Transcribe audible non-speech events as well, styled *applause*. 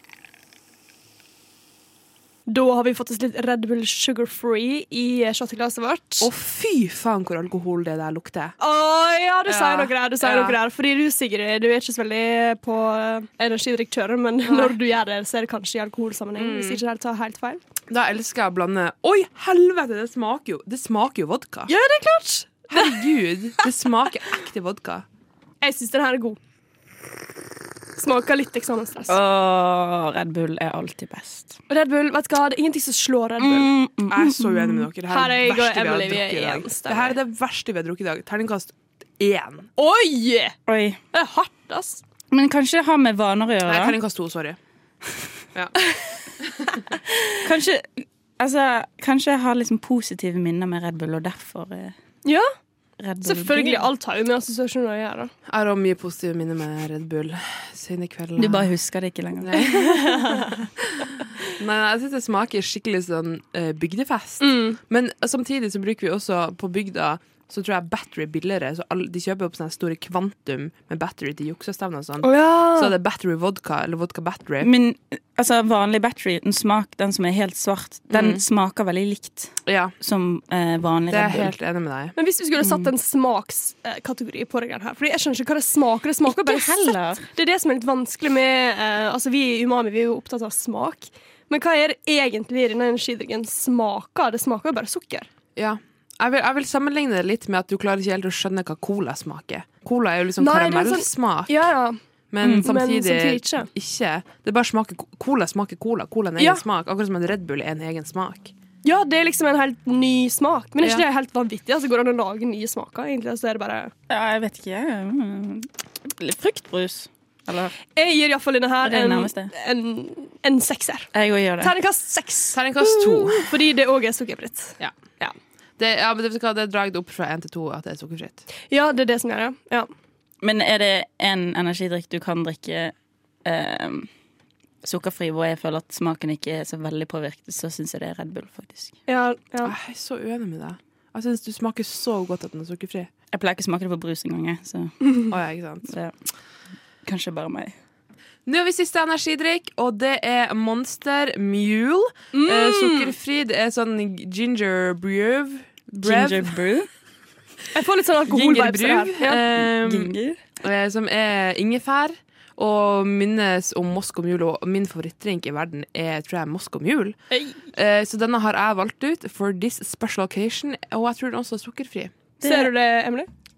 Da har vi fått oss litt Red Bull Sugar Free i shotteglasset vårt. Å, fy faen, hvor alkohol det der lukter. Å ja, du sier Ja, noe der. du sier ja. noe der Fordi du, Sigrid, du er ikke så veldig på energidrikkjøret, men når du gjør det, så er det kanskje i alkoholsammenheng. Hvis ikke det her tar helt feil. Da elsker jeg å blande Oi, helvete, det smaker jo, det smaker jo vodka. Ja, det er klart! Herregud, det smaker ekte vodka. Jeg syns den her er god. Smaker litt eksamensstress. Åh, Red Bull er alltid best. Red Bull, vet du hva, det er ingenting som slår Red Bull. Mm, mm. Jeg er så uenig med dere. Det Her her er er jeg det og verste vi Emily, vi er har drukket i enstemmige. dag. Det her er det verste vi har drukket i dag. Terningkast én. Oi! Oi. Det er hardt, ass. Men kanskje det har med vaner å Nei, gjøre? da? terningkast to, sorry. Kanskje, altså, kanskje jeg har liksom positive minner med Red Bull, og derfor eh, Ja, Red Bull selvfølgelig. Alt har jo med assosiasjoner å gjøre. Jeg har også mye positive minner med Red Bull siden i kveld. Du bare husker det ikke lenger. *laughs* Nei. Nei, jeg synes det smaker skikkelig sånn eh, bygdefest. Mm. Men eh, samtidig så bruker vi også på bygda så tror jeg battery er billigere. Så alle, de kjøper opp sånne store kvantum med battery til juksestevner og sånn. Å ja. Mm. Så er det battery vodka eller vodka battery. Men altså, vanlig battery, den, smak, den som er helt svart, den Mm. smaker veldig likt Ja, som eh, vanlig det er Red jeg Bull. helt enig med deg i. Men hvis vi skulle satt en smakskategori på det greiene her Fordi jeg skjønner ikke hva det smaker. Det smaker bare søtt. Det er det som er litt vanskelig med eh, Altså, vi i Umami vi er jo opptatt av smak. Men hva er det egentlig denne energidrikken smaker? Det smaker jo bare sukker. Ja. Jeg vil, jeg vil sammenligne det litt med at du klarer ikke helt å skjønne hva cola smaker. Cola er jo liksom Nei, det er en sånn- karamellsmak, Ja, ja. men, Men samtidig samtidig ikke. ikke. Det bare smaker Cola smaker cola. Cola er en Ja. egen smak. Akkurat som en Red Bull er en egen smak. Ja, det er liksom en helt ny smak. Men er ikke Ja. det helt vanvittig? Altså, går det an å lage nye smaker? Egentlig Altså, så er det bare Ja, jeg vet ikke. jeg. Mm, Fruktbrus. Eller Jeg gir iallfall denne her Det er en, nærmeste. en, en sekser. Jeg òg gjør det. Terningkast seks. Terningkast to. Fordi det òg er sukkerfritt. Det, ja, men det, vet du hva, det er dratt opp fra én til to at det er sukkerfritt. Ja, det er det som gjør det. Ja. Men er det en energidrikk du kan drikke eh, sukkerfri hvor jeg føler at smaken ikke er så veldig påvirket, så syns jeg det er Red Bull, faktisk. Ja, ja. Ah. Jeg er så uenig med deg. Jeg syns du smaker så godt at den er sukkerfri. Jeg pleier ikke å smake det på brus engang, jeg, så Å, ja, ikke sant? det er kanskje bare meg. Nå har vi siste energidrikk, og det er Monster Mule. Eh, sukkerfri. Det er sånn ginger brew. Ginger brew. Jeg får litt sånn alkoholvibes. av det Gingerbrew, her. Ja. Um, Ginger. eh, som er ingefær. Og minnes om Moskva Mule, og min favorittdrink i verden er tror jeg, Moskva Mule. Ei. Eh, så denne har jeg valgt ut for this special occasion, og jeg tror den også er sukkerfri. Ser du det, Emily?